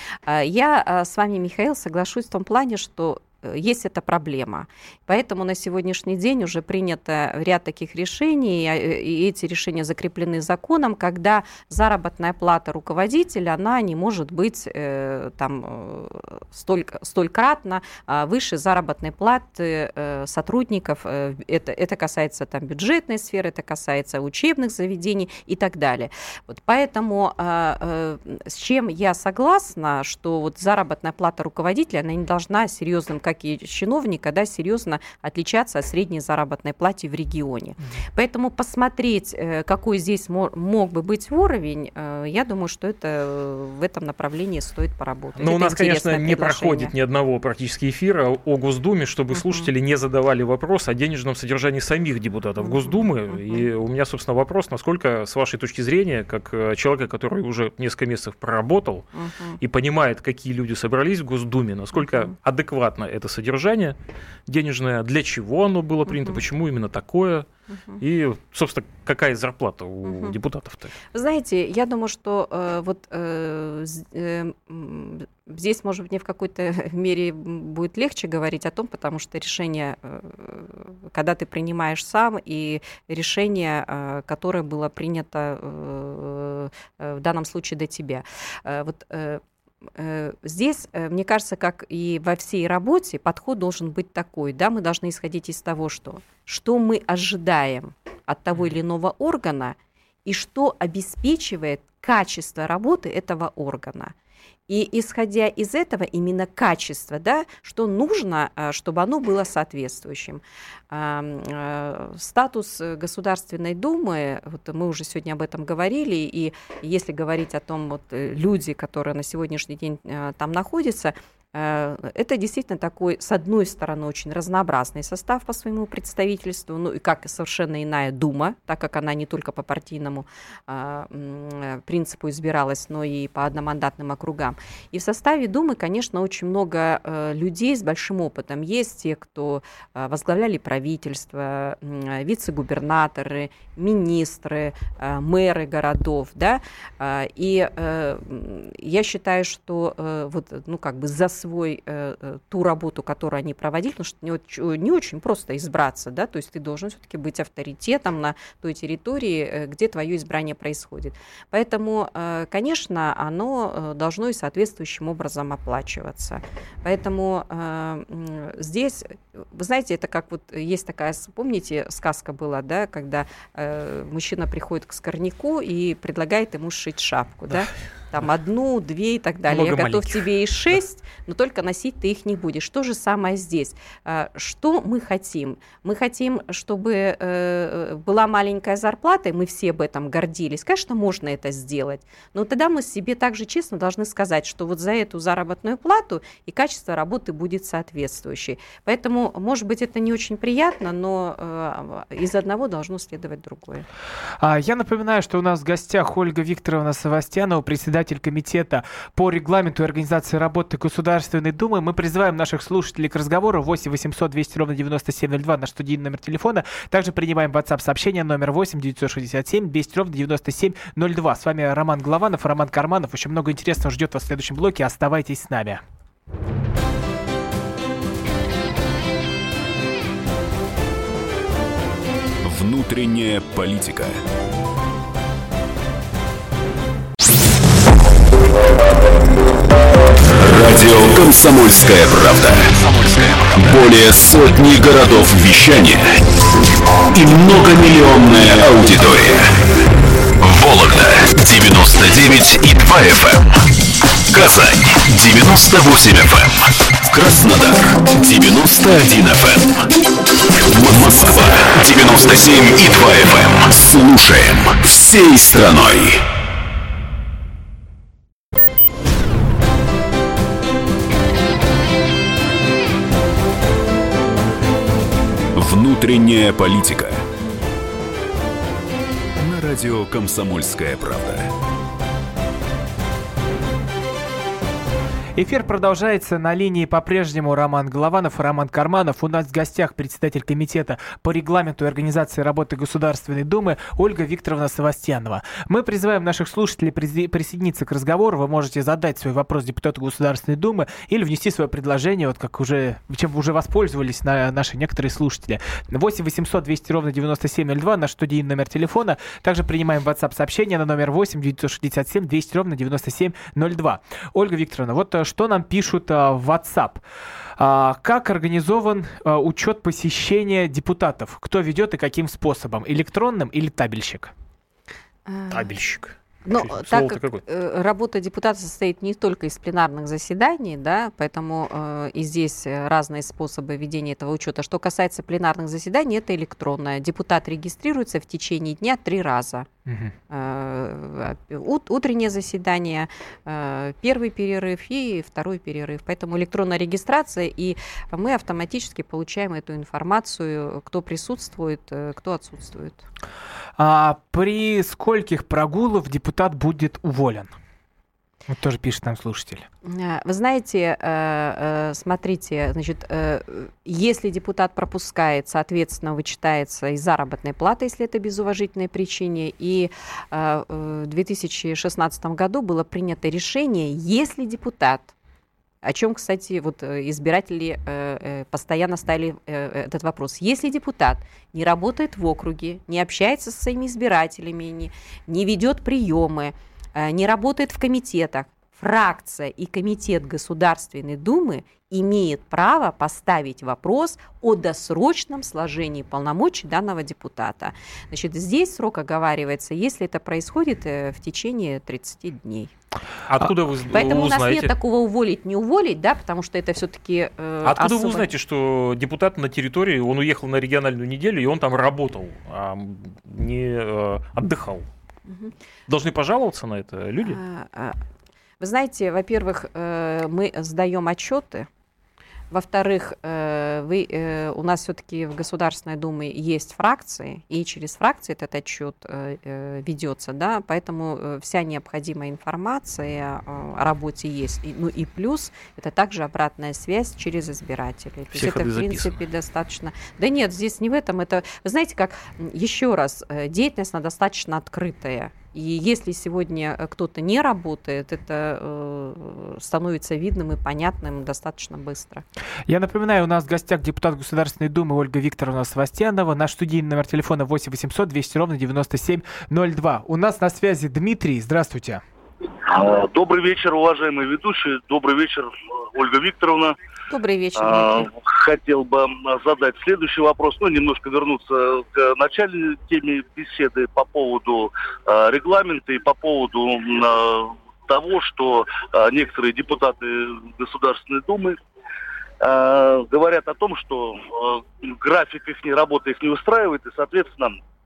А, я а, с вами, Михаил, соглашусь в том плане, что есть эта проблема. Поэтому на сегодняшний день уже принято ряд таких решений, э, и эти решения закреплены законом, когда заработная плата руководителя, она не может быть э, там столько, столькратно а выше заработной платы сотрудников. Это, это касается там бюджетной сферы, это касается учебных заведений и так далее. Вот поэтому а, с чем я согласна, что вот заработная плата руководителя, она не должна серьезным как и чиновника, да, серьезно отличаться от средней заработной платы в регионе. Поэтому посмотреть, э, какой здесь мог бы быть уровень, э, я думаю, что это э, в этом направлении стоит поработать. Но это у нас, конечно, не проходит ни одного практически эфира о Госдуме, чтобы uh-huh. слушатели не задавали вопрос о денежном содержании самих депутатов. Госдумы. Uh-huh. И у меня, собственно, вопрос, насколько, с вашей точки зрения, как человека, который уже несколько месяцев проработал uh-huh. и понимает, какие люди собрались в Госдуме, насколько адекватно это содержание денежное, для чего оно было принято, uh-huh. почему именно такое, uh-huh. и, собственно, какая зарплата у uh-huh. депутатов-то. Вы знаете, я думаю, что э, вот э, э, здесь, может быть, не в какой-то мере будет легче говорить о том, потому что решение, э, когда ты принимаешь сам, и решение, э, которое было принято э, в данном случае до тебя. Вот здесь, э, мне кажется, как и во всей работе, подход должен быть такой. Да? Мы должны исходить из того, что, что мы ожидаем от того или иного органа и что обеспечивает качество работы этого органа. И исходя из этого, именно качество, да, что нужно, а, чтобы оно было соответствующим. Э, статус Государственной Думы, вот мы уже сегодня об этом говорили, и если говорить о том, вот э, люди, которые на сегодняшний день э, там находятся, Э, это действительно такой, с одной стороны, очень разнообразный состав по своему представительству, ну и как совершенно иная Дума, так как она не только по партийному а, принципу избиралась, но и по одномандатным округам. И в составе Думы, конечно, очень много э, людей с большим опытом. Есть те, кто э, возглавляли правительство, вице-губернаторы, министры, мэры городов, да, и я считаю, что вот, ну, как бы за свой э, э, ту работу, которую они проводили, потому что не, не очень просто избраться, да, то есть ты должен все-таки быть авторитетом на той территории, э, где твое избрание происходит. Поэтому, э, конечно, оно э, должно и соответствующим образом оплачиваться. Поэтому э, здесь, вы знаете, это как вот есть такая, помните, сказка была, да, когда э, мужчина приходит к скорняку и предлагает ему сшить шапку, да, да? Там одну, две и так далее. Много Я готов маленьких. тебе и шесть, но только носить ты их не будешь. То же самое здесь. А, что мы хотим? Мы хотим, чтобы э, была маленькая зарплата, и мы все об этом гордились. Конечно, можно это сделать, но тогда мы себе также честно должны сказать, что вот за эту заработную плату и качество работы будет соответствующее. Поэтому, может быть, это не очень приятно, но э, из одного должно следовать другое. А, я напоминаю, что у нас в гостях Ольга Викторовна Савастьянова, председатель председатель комитета по регламенту и организации работы Государственной Думы. Мы призываем наших слушателей к разговору 8 800 200 ровно 9702, наш студийный номер телефона. Также принимаем WhatsApp сообщение номер 8 967 200 ровно 9702. С вами Роман Голованов, Роман Карманов. Очень много интересного ждет вас в следующем блоке. Оставайтесь с нами. Внутренняя политика. Радио «Комсомольская правда». Более сотни городов вещания и многомиллионная аудитория. Вологда 99 и 2 FM. Эм. Казань 98 FM. Эм. Краснодар 91 FM. Эм. Москва 97 и 2 FM. Слушаем всей страной. Внутренняя политика. На радио Комсомольская правда. Эфир продолжается. На линии по-прежнему Роман Голованов и Роман Карманов. У нас в гостях представитель комитета по регламенту и организации работы Государственной Думы Ольга Викторовна Савастьянова. Мы призываем наших слушателей присоединиться к разговору. Вы можете задать свой вопрос депутату Государственной Думы или внести свое предложение, вот как уже, чем уже воспользовались на наши некоторые слушатели. 8 800 200 ровно 9702, наш студийный номер телефона. Также принимаем WhatsApp сообщение на номер 8 967 200 ровно 9702. Ольга Викторовна, вот э, что нам пишут а, в WhatsApp. А, как организован а, учет посещения депутатов? Кто ведет и каким способом? Электронным или табельщик? Табельщик. Но ну, так как какое? Э, работа депутата состоит не только из пленарных заседаний, да, поэтому э, и здесь разные способы ведения этого учета. Что касается пленарных заседаний, это электронное. Депутат регистрируется в течение дня три раза. Угу. Утреннее заседание, э, первый перерыв и второй перерыв. Поэтому электронная регистрация, и мы автоматически получаем эту информацию, кто присутствует, кто отсутствует. А при скольких прогулов депутат будет уволен? Вот тоже пишет нам слушатель. Э, вы знаете, э, э, смотрите, значит, если депутат пропускает, соответственно, вычитается и заработная плата, если это без уважительной причины. И в 2016 году было принято решение, если депутат о чем, кстати, вот избиратели постоянно ставили этот вопрос. Если депутат не работает в округе, не общается со своими избирателями, не, не ведет приемы, Э, не работает в комитетах, фракция и комитет Государственной Думы имеет право поставить вопрос о досрочном сложении полномочий данного депутата. Значит, здесь срок оговаривается, если это происходит э, в течение 30 дней. Откуда вы Поэтому узнаете? у нас нет такого уволить, не уволить, да, потому что это все-таки э, Откуда особо... вы узнаете, что депутат на территории, он уехал на региональную неделю, и он там работал, а не э, отдыхал? Угу. Должны пожаловаться на это люди? А, а, вы знаете, во-первых, э, мы сдаем отчеты во-вторых, э, вы, э, у нас все-таки в Государственной Думе есть фракции, и через фракции этот отчет э, ведется, да, поэтому вся необходимая информация о работе есть. Ну и плюс это также обратная связь через избирателей. То есть это, в принципе, достаточно. Да нет, здесь не в этом. Это, вы знаете, как еще раз, деятельность она достаточно открытая. И если сегодня э, кто-то не работает, это э, становится видным и понятным достаточно быстро. Я напоминаю, у нас в гостях депутат Государственной Думы Ольга Викторовна Свастьянова. Наш студийный номер телефона 8 800 200 ровно 9702. У нас на связи Дмитрий. Здравствуйте. А, добрый вечер, уважаемые ведущие. Добрый вечер, Ольга Викторовна. Добрый вечер. А, хотел бы задать следующий вопрос, ну, немножко вернуться к начальной теме беседы по поводу а, регламента и по поводу того, что некоторые депутаты Государственной Думы говорят о том, что график их работы их не устраивает, и, соответственно,